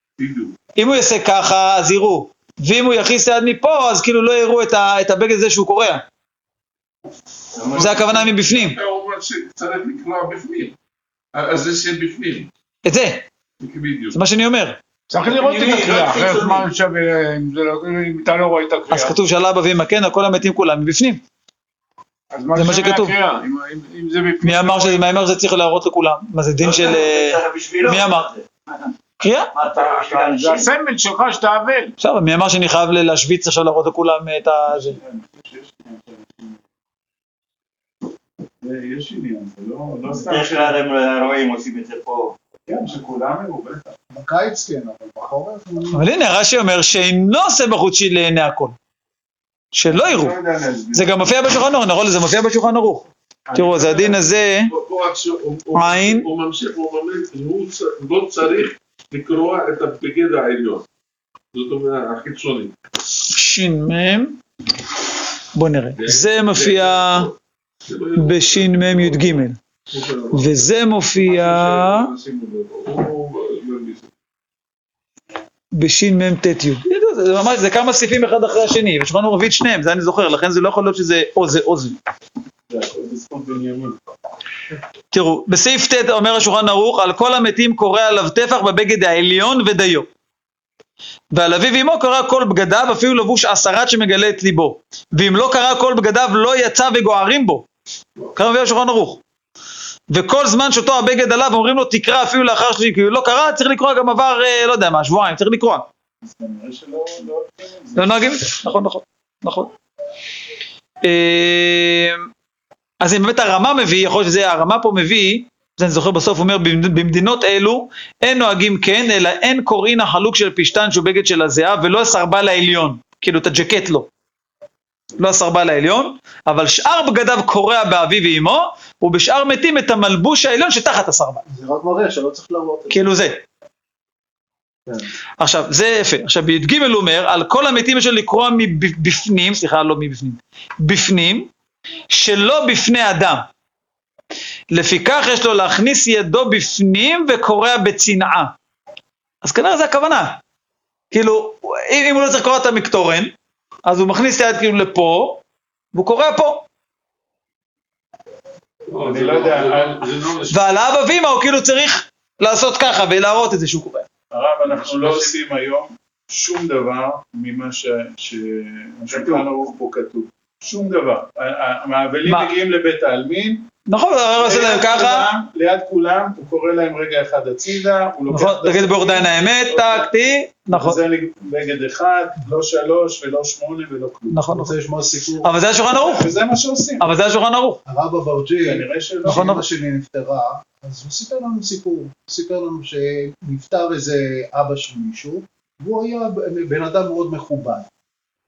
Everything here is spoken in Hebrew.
אם הוא יעשה ככה, אז יראו. ואם הוא יכניס יד מפה, אז כאילו לא יראו את, ה, את הבגד הזה שהוא קורע. זה הכוונה מבפנים. אתה אומר שצריך לקרוע בפנים. אז זה שבפנים. את זה. זה מה שאני אומר. צריך לראות את הקריאה, לא אחרת. מה שווה אם לא- אתה לא רואה את אז הקריאה. כתוב שעל אבא ואמא כן, על כל המתים כולם מבפנים. אז זה מה שכתוב. מי אמר שזה, צריך להראות לכולם? מה זה דין של... אה, מי אמר? קריאה? זה? הסמל שלך שאתה אבל. עכשיו, מי אמר שאני חייב להשוויץ עכשיו להראות לכולם את ה... יש עניין, זה לא לא סתם בדרך ש... כלל הם רואים, עושים את זה פה. כן, שכולם יראו, בטח. בקיץ כן, אבל בחורף... אבל הנה, רש"י אומר שאינו עושה בחוצ'י לעיני הכל. שלא יראו. לא. זה גם מופיע בשולחן ערוך, נכון? זה מופיע בשולחן ערוך. תראו, אז הדין הזה, עין. הוא ממשיך, הוא ממליץ, הוא צ- לא צריך לקרוע את הבגד העליון. זאת אומרת, החיצוני. ש"מ, בוא נראה. זה מופיע לא בש"מ י"ג, וזה מופיע. בש"מ ט"י. זה ממש, זה כמה סעיפים אחד אחרי השני, ושולחן את שניהם, זה אני זוכר, לכן זה לא יכול להיות שזה או זה או זה. תראו, בסעיף ט' אומר השולחן ערוך, על כל המתים קורא עליו טפח בבגד העליון ודיו. ועל אביו ואמו קרא כל בגדיו, אפילו לבוש עשרת שמגלה את ליבו. ואם לא קרא כל בגדיו, לא יצא וגוערים בו. ככה מביא השולחן ערוך. וכל זמן שאותו הבגד עליו, אומרים לו תקרא אפילו לאחר שלי, כי הוא לא קרא, צריך לקרוא גם עבר, אה, לא יודע מה, שבועיים, צריך לקרוא. לא נוהגים נכון, נכון, נכון. אז אם באמת הרמה מביא, יכול להיות שזה הרמה פה מביא, זה אני זוכר בסוף, הוא אומר, "במד- במדינות אלו אין נוהגים כן, אלא אין קוראין החלוק של פשתן שהוא בגד של הזיעה, ולא הסרבל העליון, כאילו את הג'קט לא. לא הסרבל העליון, אבל שאר בגדיו קורע באביו ואמו, ובשאר מתים את המלבוש העליון שתחת הסרבל. זה רק מראה שלא צריך להראות את זה. כאילו זה. כן. עכשיו, זה יפה. עכשיו, בי"ג הוא אומר, על כל המתים יש לקרוע מבפנים, סליחה, לא מבפנים, בפנים, שלא בפני אדם. לפיכך יש לו להכניס ידו בפנים וקורע בצנעה. אז כנראה זה הכוונה. כאילו, אם, אם הוא לא צריך לקרוע את המקטורן, אז הוא מכניס את היד כאילו לפה, והוא קורע פה. לא, אני לא יודע, זה לא. ועל האבא ואמא הוא כאילו צריך לעשות ככה ולהראות את זה שהוא קורע. הרב, אנחנו לא עושים היום שום דבר ממה שהשולחן ערוך פה כתוב. שום דבר. המאבלים? מגיעים לבית העלמין, נכון, הרב עושה להם ככה, ליד כולם, הוא קורא להם רגע אחד הצידה, הוא לוקח... נכון, תגיד באורדיין האמת, טק, טי, נכון, זה בגד אחד, לא שלוש ולא שמונה ולא כלום. נכון, נכון. רוצה לשמוע סיפור. אבל זה השולחן ערוך, וזה מה שעושים. אבל זה השולחן ערוך. הרב אברג'י, כנראה שלא. כשאמא נכון. שלי נפטרה, אז הוא סיפר לנו סיפור. הוא סיפר לנו שנפטר איזה אבא של מישהו, והוא היה בן אדם מאוד מכובד.